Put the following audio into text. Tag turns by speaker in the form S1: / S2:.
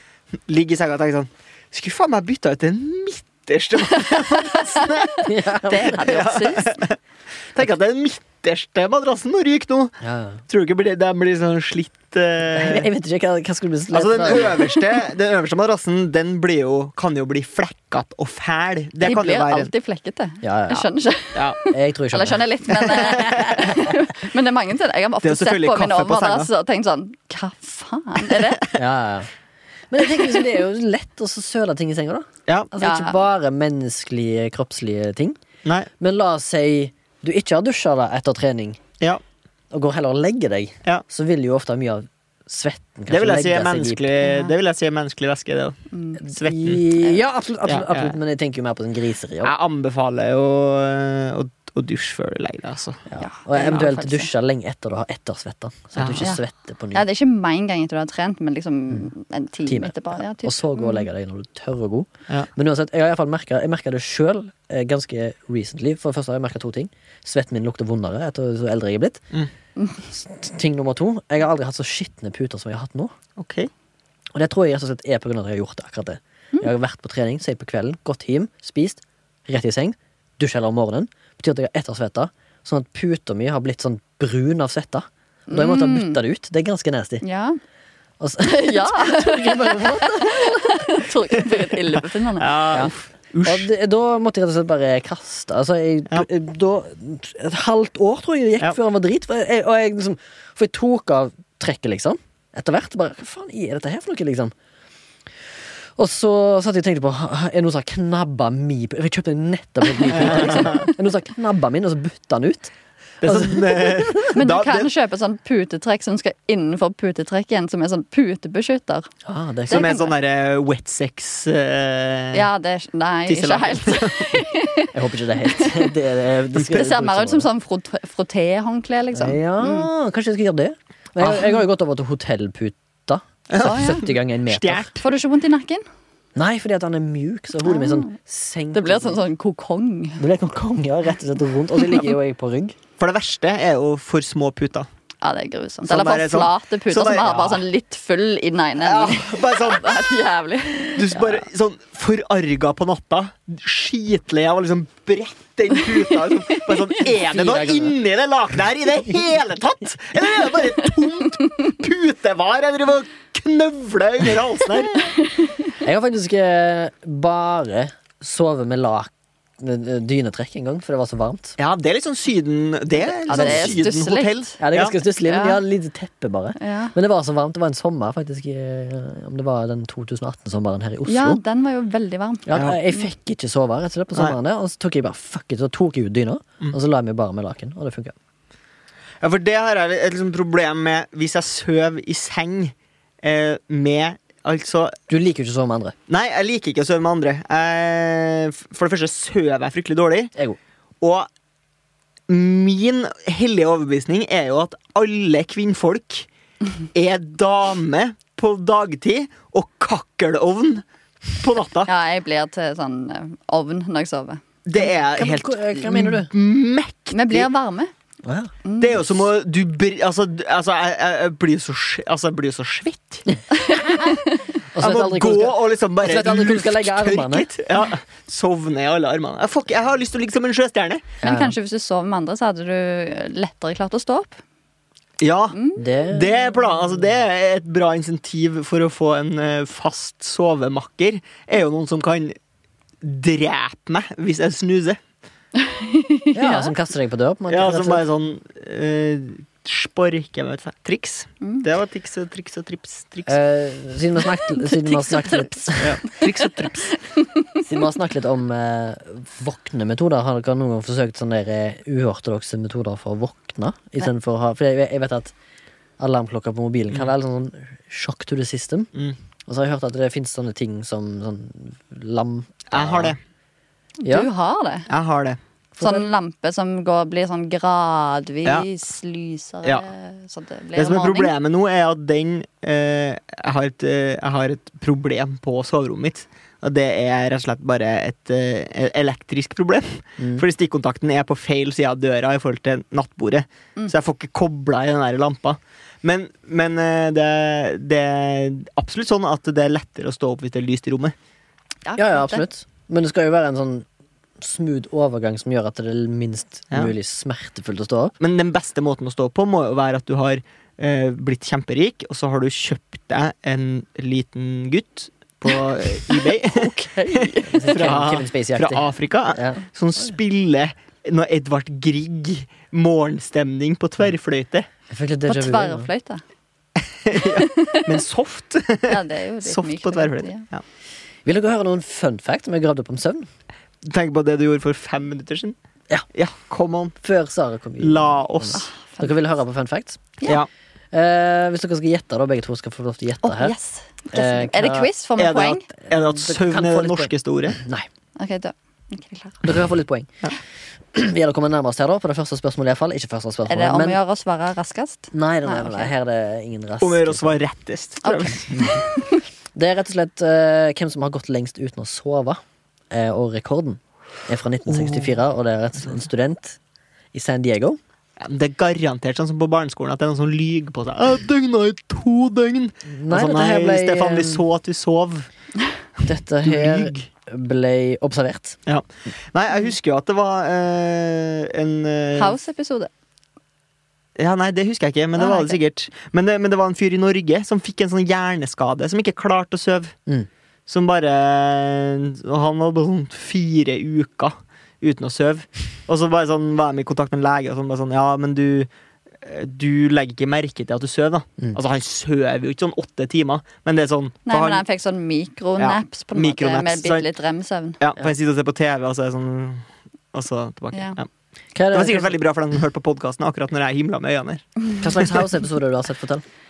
S1: ligger i senga og tenker sånn Skulle faen meg bytta ut den midterste
S2: ja,
S3: Det hadde gjort sist.
S1: Tenk at den midterste madrassen må ryke nå!
S2: ja.
S1: Tror du ikke blir- den blir sånn slitt eh,
S2: Jeg vet ikke hva, hva skulle bli slett
S1: Altså den
S2: av.
S1: øverste, den øverste madrassen Den blir jo, kan jo bli flekkete og fæl. Det
S3: De
S1: kan jo
S3: blir
S1: være
S3: alltid flekkete.
S2: Ja, ja.
S3: Jeg skjønner ikke.
S1: ja.
S2: Jeg tror jeg
S3: Eller
S2: skjønner.
S3: jeg skjønner litt, men eh, Men det er mange til. Jeg har
S1: Det er
S3: ofte
S1: jo
S3: sett
S1: selvfølgelig
S3: på min
S1: kaffe på
S3: overmadrass og tenkt sånn Hva faen er det?
S2: Ja, ja, ja. Men jeg tenker liksom, det er jo lett å så søle ting i senga, da.
S1: ja.
S2: Altså
S3: Ja.
S2: Ikke bare menneskelige, kroppslige ting.
S1: Nei.
S2: Men la oss si du ikke har dusja da etter trening,
S1: Ja.
S2: og går heller og legger deg,
S1: Ja.
S2: så vil jo ofte mye av svetten
S1: Det vil jeg si
S2: legge seg
S1: er
S2: Mm, i-
S1: menneskelig,
S3: Ja.
S1: det vil jeg si er menneskelig væske, det òg. Svetten.
S2: Ja, absolutt, absolutt,
S1: Ja, ja.
S2: absolutt, men jeg tenker jo mer på den griseriet.
S1: Jeg anbefaler å, å, å dusje før du legger deg, altså.
S2: Ja.
S3: Ja,
S2: Og
S3: det er en
S2: eventuelt
S3: avfølelse.
S2: dusje lenge etter du har ettersvetta. Så at du ikke
S3: Ja.
S2: svetter på ny.
S3: Ja, det er ikke med en gang etter du har trent, men liksom en time,
S2: Time.
S3: etterpå. Ja, typ. Mm.
S2: Og så gå og legge deg når du tør å gå.
S1: Ja.
S2: Men uansett, jeg har i hvert fall merket, jeg merka det sjøl ganske recently. For det første har jeg merka to ting. Svetten min lukter vondere etter så eldre jeg er blitt.
S1: Mm.
S2: S- Ting nummer to. Jeg har aldri hatt så skitne puter som jeg har hatt nå.
S1: Ok.
S2: Og det tror jeg rett og slett er på grunn av at jeg har gjort det, akkurat det. Jeg har vært på trening sent på kvelden, gått hjem, spist, rett i seng. Dusja heller om morgenen. Betyr at jeg har ettersvetta. Sånn at puta mi har blitt sånn brun av svetta. Da har jeg måttet bytte det ut. Det er ganske nasty.
S3: Ja.
S2: Og så,
S3: ja. Torgeir blir et illebefinnende.
S1: Ja,
S2: Ja.
S1: uff. Usj.
S2: Og det, da måtte jeg rett og slett bare kaste. Altså, jeg,
S1: Ja.
S2: da, et halvt år tror jeg det gikk
S1: Ja.
S2: før han var drit. For jeg, og jeg, liksom, for jeg tok av trekket, liksom. Etter hvert. Bare, Hva faen er dette her for noe, liksom? Og så satt jeg og tenkte på Er det noen som har knabba mi pute? Jeg kjøpte nettopp en ny pute. Liksom. Er det noen som har knabba min, og så bytta den ut?
S1: Det er sånn eh,
S3: Men du
S1: da-
S3: kan
S1: det-
S3: kjøpe sånn putetrekk som skal innenfor putetrekk igjen, som er sånn putebeskytter.
S2: Ah, det er
S1: Som
S2: klart.
S1: en sånn derre wet sex eh,
S3: Ja, det er Nei, ikke
S1: Tisselapp.
S3: helt.
S2: Jeg håper ikke det er helt Det, det, det, skal-
S3: Det ser mer ut som sånn frot- frottéhåndkle, liksom.
S2: Ja, kanskje jeg skal gjøre det. Men jeg, jeg har jo gått over til hotellputa.
S3: Ja, ja.
S2: 70 ganger en meter.
S1: stjert.
S3: Får du ikke vondt i nakken?
S2: Nei, fordi at han er mjuk, så hodet mitt sånn
S3: Ah.
S2: senker
S3: Det blir sånn, sånn kokong.
S2: Det blir sånn kong, ja, rett og slett rundt. Og så ligger jo jeg på rygg.
S1: For det verste er jo for små puter.
S3: Ja, det er grusomt.
S1: Sånn
S3: Eller
S1: der,
S3: bare
S1: sånn-
S3: flate puter
S1: sånn der-
S3: som har bare
S1: ja.
S3: sånn litt full i den ene enden.
S1: Bare sånn,
S3: Det er helt jævlig.
S1: du s- bare sånn forarga på natta. Skitlei av å liksom brette den puta. Liksom. Bare sånn, er det noe
S2: Fire ganger.
S1: inni det lakenet her i det hele tatt?! Eller er det bare tomt putevar jeg driver og knøvler under halsen her?
S2: Jeg har faktisk eh, bare sovet med lak dynetrekk en gang, for det var så varmt.
S1: Ja, det er litt sånn Syden Det er litt
S3: Ja,
S1: sånn
S3: det er
S1: Sydenhotell.
S3: stusselig.
S2: Ja, det er ganske stusslig, men
S3: Ja.
S2: de har litt teppe, bare.
S3: Ja.
S2: Men det var så varmt. Det var en sommer, faktisk. i- eh, Om det var den 2018-sommeren her i Oslo.
S3: ja, den var jo veldig varm.
S2: Ja, jeg fikk ikke sove rett og slett på sommeren, der, og så tok jeg bare fuck it, så tok jeg ut dyna, og så la jeg meg bare med laken, og det funka.
S1: Ja, for det her er et liksom problem med hvis jeg sover i seng eh, med Altså
S2: Du liker jo ikke å sove med andre.
S1: Nei, jeg liker ikke å sove med andre. Eh, f- for det første sover jeg fryktelig dårlig.
S2: Jeg òg.
S1: Og min hellige overbevisning er jo at alle kvinnfolk er dame på dagtid og kakkelovn på natta.
S3: Ja, jeg blir til sånn eh, ovn når jeg sover.
S1: Det er
S2: Hva,
S1: helt
S2: hva, hva mener du?
S1: mektig.
S3: Vi blir varme.
S2: Å Mm. ja.
S1: Det er jo som å du, br- altså, du- altså, jeg, jeg, jeg blir jo så, sj- altså, jeg blir jo så svett.
S2: Og så vet jeg
S1: Jeg må
S2: aldri
S1: gå
S2: hvor du skal-
S1: og liksom
S2: Og så
S1: bare
S2: vet jeg aldri hvor du skal legge armene.
S1: litt. Ja. Sovne i alle armene. Jeg, får ikke- jeg har lyst til å ligge som en sjøstjerne.
S2: Ja,
S3: Men
S2: ja.
S3: kanskje hvis du sover med andre, så hadde du lettere klart å stå opp.
S1: Ja,
S2: Mm. Det,
S1: det er, plan, altså, det er et bra insentiv for å få en eh, fast sovemakker. Er jo noen som kan drepe meg hvis jeg snuser.
S2: ja, som kaster deg på dør, på en måte.
S1: Ja,
S2: rett og
S1: som
S2: slett.
S1: bare sånn eh, Sporke meg ut. Triks. Det var triks og triks og trips. Triks,
S2: Eh, siden vi har snakket, siden vi har
S3: Triks og
S2: snakket litt
S1: ja. triks og trips.
S2: Siden vi har snakket litt om eh, våkne metoder, har dere noen gang forsøkt sånne der, eh, uortodokse metoder for å våkne? I stedet for å ha, for jeg, jeg vet at alarmklokka på mobilen kan være litt sånn shock to the system.
S1: Mm.
S2: Og så har jeg hørt at det finnes sånne ting som sånn lam...
S1: Jeg har det.
S2: Ja.
S3: Du har det.
S1: Jeg har det.
S2: Fortell.
S3: Sånn lampe som går, blir sånn gradvis lysere.
S1: Ja.
S3: Så det blir
S1: Det som er
S3: morgen.
S1: problemet nå, er at den eh, jeg, har et, eh, jeg har et problem på soverommet mitt. Og det er rett og slett bare et eh, elektrisk problem.
S2: Mm.
S1: Fordi stikkontakten er på feil side av døra i forhold til nattbordet. Så jeg får ikke kobla i den der lampa. Men, men eh, det, det er absolutt sånn at det er lettere å stå opp hvis det er lyst i rommet.
S2: Ja, ja,
S3: klart det.
S2: absolutt. Men det skal jo være en sånn smooth overgang som gjør at det er minst
S1: Ja.
S2: mulig smertefullt å stå opp.
S1: Men den beste måten å stå på må jo være at du har eh, blitt kjemperik, og så har du kjøpt deg en liten gutt på eh, eBay
S2: Kevin-
S1: Fra-
S2: Kevin
S1: fra
S2: Spacey-aktig.
S1: Afrika
S2: Ja.
S1: som spiller noe Sånn Edvard Grieg, morgenstemning på tverrfløyte.
S2: Jeg fikk litt
S3: På
S2: déjà vu. nå.
S3: tverrfløyte.
S1: Men soft.
S3: Ja, det er jo litt
S1: soft
S3: mykt,
S1: på
S3: det,
S1: tverrfløyte.
S3: ja.
S1: Ja.
S2: Vil dere høre noen fun facts som jeg gravde opp om søvn?
S1: Tenk på det du gjorde for fem minutter siden.
S2: Ja.
S1: come on.
S2: Før Sara kom i
S1: La oss.
S2: Dere vil høre på fun facts?
S1: Ja.
S2: Eh, hvis dere skal gjette, da begge to skal få lov til å gjette
S3: Å,
S2: her.
S3: yes. Er det
S2: hva-
S3: quiz? Får vi
S1: Er, det
S3: poeng?
S1: at, er det at
S2: Det
S1: søvn
S2: kan
S1: er
S2: få
S1: det
S2: litt
S1: norskeste ordet?
S2: Nei.
S3: Ok, da. Ok, jeg er klar.
S2: Dere kan få litt poeng.
S1: Ja.
S2: Det gjelder å komme nærmest her, da. På det første spørsmålet, iallfall. Ikke første spørsmål.
S3: Er det om å
S2: men-
S3: gjøre å svare raskest?
S2: Nei, nei, nei,
S3: Nei, ok.
S2: nei, her er det ingen rask.
S1: Om å gjøre å svare rettest. tror jeg.
S2: Det er rett og slett eh, hvem som har gått lengst uten å sove. Eh, og rekorden er fra
S1: Oh.
S2: 1964, og det er rett og slett en student i San Diego.
S1: Ja, men Det er garantert sånn som på barneskolen at det er noen som lyver på seg. Jeg døgna i to døgn!
S2: Nei,
S1: altså,
S2: dette
S1: nei
S2: her ble,
S1: Stefan, vi
S2: eh,
S1: så at du sov.
S2: Dette
S1: Du
S2: her
S1: lyver.
S2: ble observert.
S1: Ja. Nei, jeg husker jo at det var eh, en eh,
S3: House-episode.
S1: Ja, nei, det husker jeg ikke, men det
S3: Ah,
S1: var det
S3: ok.
S1: sikkert. Men det, men det var en fyr i Norge som fikk en sånn hjerneskade, som ikke klarte å sove.
S2: Mm.
S1: Som bare og Han var bare sånn fire uker uten å sove. Og så bare sånn var de i kontakt med en lege, og sånn bare sånn Ja, men du du legger ikke merke til at du sover, da.
S2: Mm.
S1: Altså, han sover jo ikke sånn åtte timer, men det er sånn
S3: Nei,
S1: for
S3: men
S1: han,
S3: han fikk sånn mikronaps, på en måte,
S1: mikronaps,
S3: med bitte
S1: sant.
S3: litt rem-søvn.
S1: ja, for han sitter og ser på TV, og så er det sånn Og så tilbake.
S3: Ja.
S2: Hva,
S1: Ja.
S2: er
S1: Det var
S2: det,
S1: sikkert veldig bra for den som hørte på podkasten akkurat når jeg himla med øynene. her.
S2: hva slags House-episode du har sett? Fortell.